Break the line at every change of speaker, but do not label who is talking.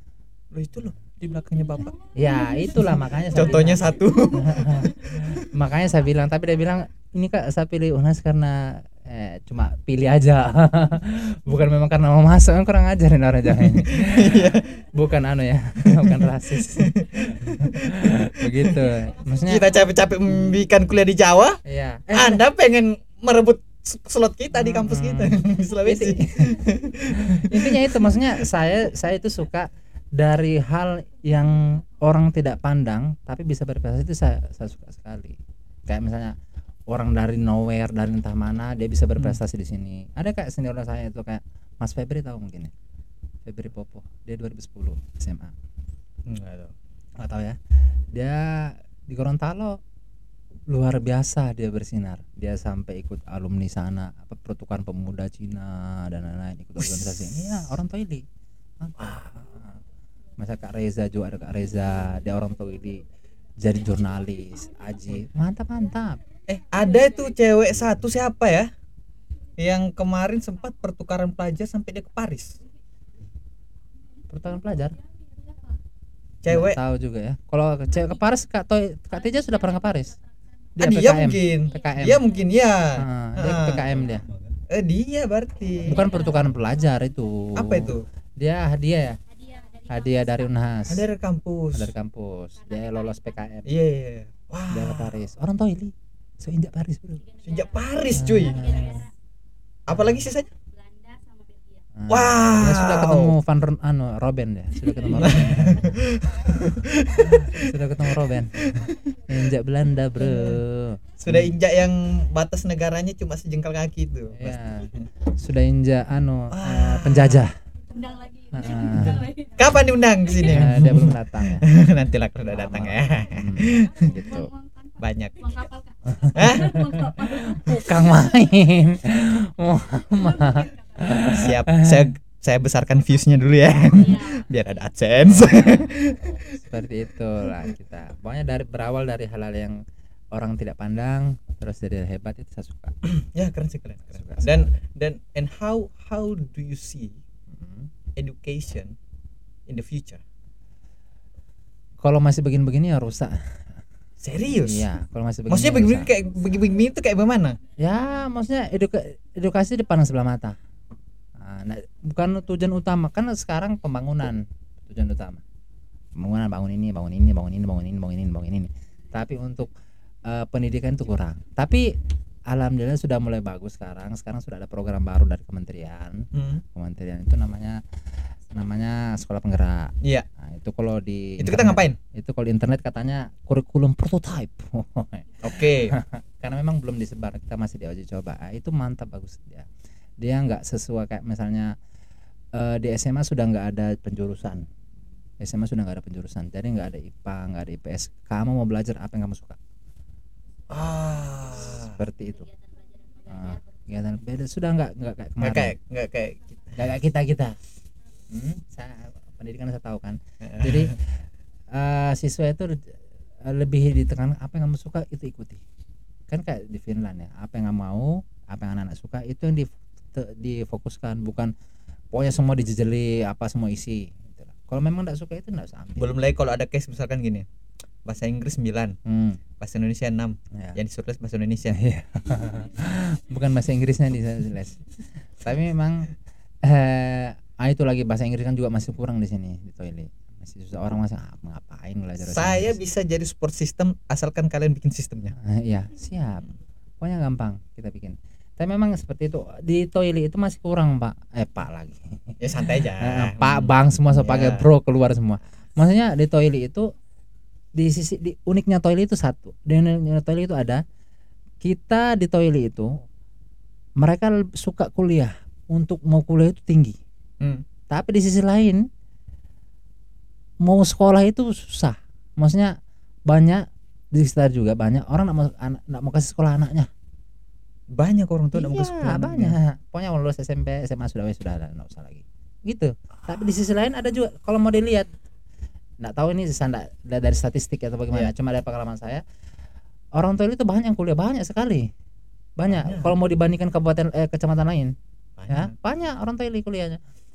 Loh itu loh di belakangnya bapak.
Ya itulah makanya saya
Contohnya
bilang.
satu.
makanya saya bilang tapi dia bilang ini kak saya pilih UNAS karena eh, cuma pilih aja bukan memang karena mau masuk kan kurang ajarin orang Jawa ini
Iya.
bukan anu ya bukan rasis begitu maksudnya
kita capek-capek membikin kuliah di Jawa,
iya Eh,
Anda pengen merebut s- slot kita di kampus
Hmm. Gitu ya?
kita di Sulawesi.
Inti- intinya itu maksudnya saya saya itu suka dari hal yang orang tidak pandang tapi bisa berprestasi itu saya saya suka sekali kayak misalnya orang dari nowhere dari entah mana dia bisa berprestasi di sini ada kayak senior saya itu kayak Mas Febri tahu mungkin ya Febri Popo dia 2010 SMA nggak tahu ya dia di Gorontalo luar biasa dia bersinar dia sampai ikut alumni sana apa pertukan pemuda Cina dan lain-lain ikut
Wih.
organisasi ini ya orang Toili Mantap. masa Kak Reza juga ada Kak Reza dia orang Toili jadi jurnalis Aji mantap mantap
Eh, ada itu cewek satu siapa ya? Yang kemarin sempat pertukaran pelajar sampai dia ke Paris.
pertukaran pelajar
Cewek.
Nggak tahu juga ya kalau ke- cewek ke Paris Kak Toy Kak Teja sudah pernah ke Paris Iya.
Ah, dia mungkin.
PKM
Dia mungkin ya.
Ah, dia
Ah.
PKM dia
Eh, dia berarti.
bukan pertukaran pelajar itu
Apa itu?
dia hadiah ya hadiah dari Unhas
Ada dari kampus.
dari kampus dia lolos PKM
Iya, iya.
dia ke
Wah,
Paris orang Toili seinjak Paris bro
sejak Paris cuy.
Ah.
Apalagi sisanya?
Ah, Nah,
Wow. Iya.
dia sudah ketemu Van Ron, anu Robin ya sudah ketemu Robin sudah ketemu Robin injak Belanda bro
Sudah injak yang batas negaranya cuma sejengkal kaki itu.
ya sudah injak anu eh, penjajah
Undang lagi.
Ah,
Iya.
Undang lagi.
Kapan diundang ke sini?
eh, dia belum datang ya
Nanti lah kalau udah datang ya.
Hmm, gitu
Uang kan, Pak.
Banyak.
Uang kapal kak.
Hah?
Uang kapal.
tukang main Muhammad
Siap. Saya saya besarkan viewsnya dulu ya.
Iya,
Biar ada AdSense.
seperti itulah kita pokoknya dari berawal dari hal-hal yang orang tidak pandang terus jadi hebat itu saya suka
ya keren sih keren, keren.
Suka
Dan dan and how how do you see
Hmm.
education in the future?
kalau masih begini-begini ya rusak
Serius?
iya kalau masih begini
Maksudnya
ya
begini
rusak.
kayak begini itu kayak bagaimana?
ya maksudnya eduka- edukasi di pandang sebelah mata nah, nah, bukan tujuan utama kan sekarang pembangunan tujuan utama pembangunan bangun ini bangun ini bangun ini bangun ini bangun ini bangun ini tapi untuk eh, pendidikan itu kurang tapi alhamdulillah sudah mulai bagus sekarang sekarang sudah ada program baru dari kementerian
Hmm.
kementerian itu namanya namanya sekolah penggerak.
Iya.
Nah, itu kalau di
Itu kita ngapain?
Itu kalau di internet katanya kurikulum prototype.
Oke.
Karena memang belum disebar, kita masih di uji coba. Ah, Itu mantap bagus dia. Dia nggak sesuai kayak misalnya eh, di SMA sudah nggak ada penjurusan. SMA sudah nggak ada penjurusan. Jadi nggak ada IPA, nggak ada IPS. Kamu mau belajar apa yang kamu suka?
Ah.
Seperti itu. Ah, kegiatan beda sudah nggak nggak kayak
Nggak
kemarin.
kayak nggak kayak kita.
Gak kita kita. Hmm, saya pendidikan saya tahu kan. Jadi eh, siswa itu eh, lebih ditekan apa yang kamu suka itu ikuti. Kan kayak di Finland ya, apa yang kamu mau, apa yang anak-anak suka itu yang dif- te- difokuskan bukan pokoknya semua dijejeli apa semua isi. gitu lah. Kalau memang tidak suka itu tidak usah ambil.
Belum lagi kalau ada case misalkan gini. Bahasa Inggris 9,
Hmm,
bahasa Indonesia 6,
ya.
yang disuruh
Eh,
bahasa Indonesia.
Iya. bukan bahasa Inggrisnya di sana jelas tapi memang eh ah itu lagi bahasa Inggris kan juga masih kurang di sini di toilet masih susah orang masih ah, ngapain belajar bahasa Inggris?"
Saya bisa jadi support system asalkan kalian bikin sistemnya.
Ah, iya siap pokoknya gampang kita bikin tapi memang seperti itu di toilet itu masih kurang pak eh pak lagi
Ya santai aja.
Eh, pak bang semua sebagai
Iya.
bro keluar semua maksudnya di toilet itu di sisi di uniknya toilet itu satu di uniknya toilet itu ada kita di toilet itu mereka l- suka kuliah untuk mau kuliah itu tinggi
Hmm.
tapi di sisi lain mau sekolah itu susah maksudnya banyak di sekitar juga banyak orang nggak mau anak- nggak mau kasih sekolah anaknya
Banyak orang
iya,
tua nggak mau ke sekolah.
banyak ya. pokoknya kalau lulus SMP SMA sudah wes, sudah nggak usah lagi gitu
Ah.
tapi di sisi lain ada juga kalau mau dilihat nggak tahu ini sanda da- dari statistik atau bagaimana
Iya.
cuma dari pengalaman saya orang tua itu banyak yang kuliah banyak sekali banyak
Banyak.
kalau mau dibandingkan kabupaten eh, kecamatan lain
Banyak.
ya banyak orang Thailand kuliahnya